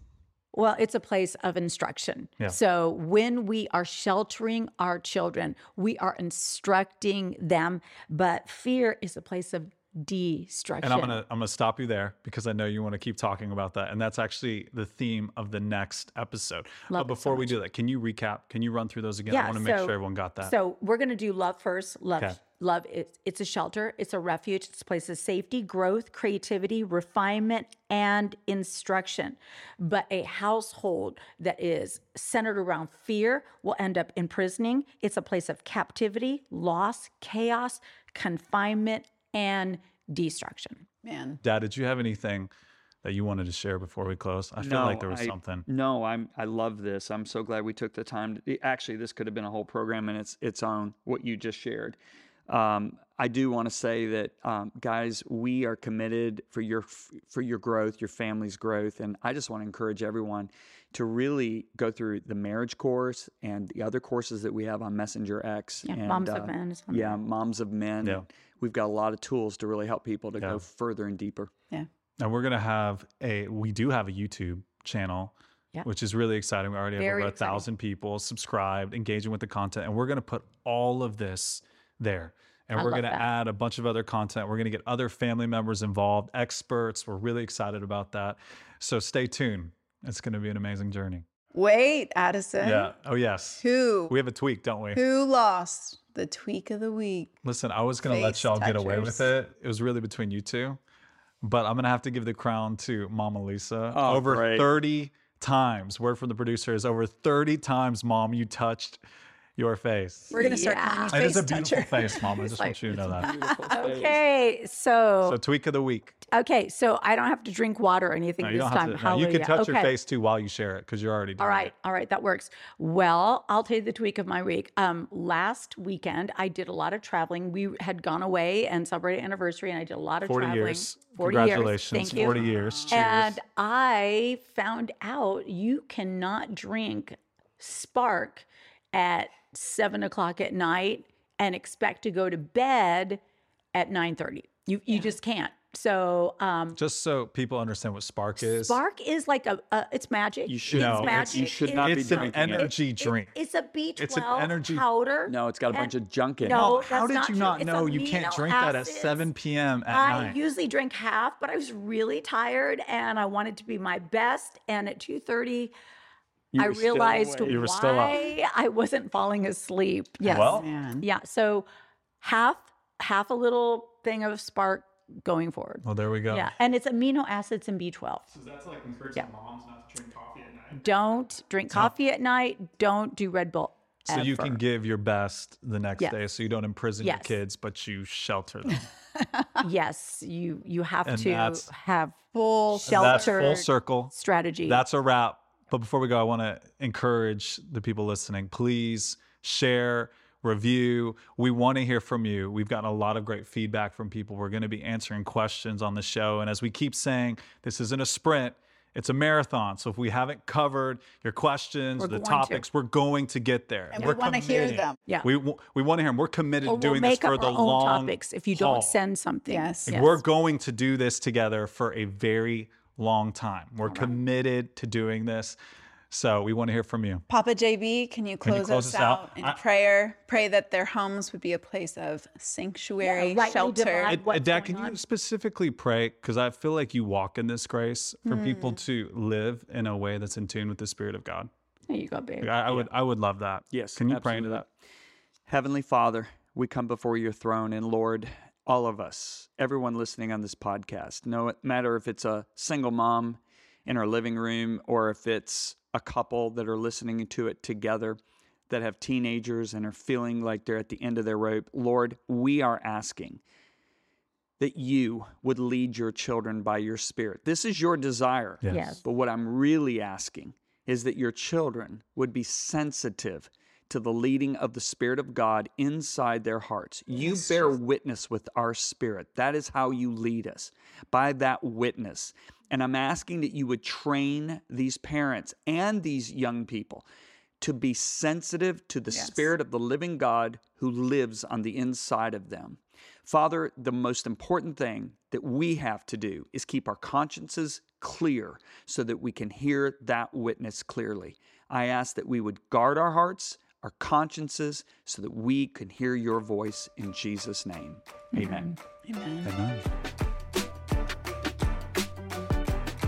Well, it's a place of instruction. Yeah. So when we are sheltering our children, we are instructing them, but fear is a place of destruction. And I'm gonna I'm gonna stop you there because I know you want to keep talking about that, and that's actually the theme of the next episode. but before we do that, can you recap? Can you run through those again? I Yeah, want to make so- sure everyone got that. So we're gonna do love first. Love, Okay. love. It's, it's a shelter. It's a refuge. It's a place of safety, growth, creativity, refinement, and instruction. But a household that is centered around fear will end up imprisoning. It's a place of captivity, loss, chaos, confinement, and destruction. man. Dad, did you have anything that you wanted to share before we close? I feel like there was I- something. No, I'm. I love this. I'm so glad we took the time. To, actually, this could have been a whole program in its its own. What you just shared. Um, I do want to say that, um, guys, we are committed for your f- for your growth, your family's growth, and I just want to encourage everyone to really go through the marriage course and the other courses that we have on Messenger X. Yeah, and, moms uh, of men. is on Yeah, there. moms of men. Yeah. We've got a lot of tools to really help people to Yeah. go further and deeper. And we're gonna have a we do have a YouTube channel. Yeah. Which is really exciting. We already have Very over a exciting. thousand people subscribed, engaging with the content, and we're gonna put all of this there. And I we're love going to that. add a bunch of other content. We're going to get other family members involved, experts. We're really excited about that. So stay tuned. It's going to be an amazing journey. Wait, Addison. Yeah. Oh, yes. Who We have a tweak, don't we? who lost the tweak of the week? Listen, I was gonna let Face y'all get away with touchers. it. It was really between you two, but I'm gonna have to give the crown to Mama Lisa. Oh, over great. 30 times, word from the producer is over 30 times, Mom, you touched your face. We're gonna start Yeah. It calling you is face a beautiful toucher. face, Mom. I just want you to know that. Okay, so, So tweak of the week. okay, so I don't have to drink water or anything No, you this don't time. have to. no, you can Hallelujah. touch your Okay. face too while you share it because you're already doing All it. right, all right, that works. Well, I'll tell you the tweak of my week. Um, last weekend, I did a lot of traveling. We had gone away and celebrated anniversary, and I did a lot of Forty traveling. years. 40 years. Congratulations. Thank you. Forty years. Cheers. And I found out you cannot drink Spark at seven o'clock at night and expect to go to bed at nine thirty. You you just can't. So um, Just so people understand what spark is. Spark is like a, a it's magic. You should- it's No, it's- magic. you should It- not be It's an drinking it. energy it- drink. it's a B twelve. It's an energy- powder. No, it's got a bunch of junk in e No, that's it. How did not you true. not It's know you can't amino drink that at acids. 7 p.m. at I night? usually drink half, but I was really tired and I wanted to be my best. And at two thirty, You I were still realized awake. You were still up. why I wasn't falling asleep. Yes. Well, Man. yeah. So half half a little thing of spark going forward. well, there we go. Yeah, and it's amino acids and B12. So that's like encouraging moms not to drink coffee at night. Don't drink coffee at night. Don't do Red Bull. So you can ever. give your best the next Yeah. day so you don't imprison your Yes. kids, but you shelter them. yes, you you have And to that's- have Full That's shelter full circle. strategy. That's a wrap. But before we go, I want to encourage the people listening. Please share, review. We want to hear from you. We've gotten a lot of great feedback from people. We're going to be answering questions on the show. And as we keep saying, this isn't a sprint. It's a marathon. So if we haven't covered your questions, We're the going to. topics, we're going to get there. And We're we want to hear committed. them. Yeah. We, w- we want to hear them. We're committed or to we'll doing this make for up the our own long topics if you don't haul. send something. Yes. Like, We're going to do this together for a very long time. We're committed to doing this. So we want to hear from you. Papa JB, can you Can you close, close us us out, out? in I- prayer? Pray that their homes would be a place of sanctuary, rightly shelter. divide. what's uh, Dad, going can you on. specifically pray? Because I feel like you walk in this grace for people to live in a way that's in tune with the Spirit of God. There you go, babe. Like, I, I would, I would love that. Yes. Can you pray into absolutely. that? Heavenly Father, we come before your throne, and Lord, all of us, everyone listening on this podcast, no matter if it's a single mom in her living room or if it's a couple that are listening to it together that have teenagers and are feeling like they're at the end of their rope, Lord, we are asking that you would lead your children by your spirit. This is your desire. Yes. Yes. But what I'm really asking is that your children would be sensitive to the leading of the Spirit of God inside their hearts. You bear witness with our spirit. That is how you lead us, by that witness. And I'm asking that you would train these parents and these young people to be sensitive to the Spirit of the living God who lives on the inside of them. Father, the most important thing that we have to do is keep our consciences clear so that we can hear that witness clearly. I ask that we would guard our hearts, our consciences, so that we can hear your voice in Jesus' name. Amen. Amen. Amen.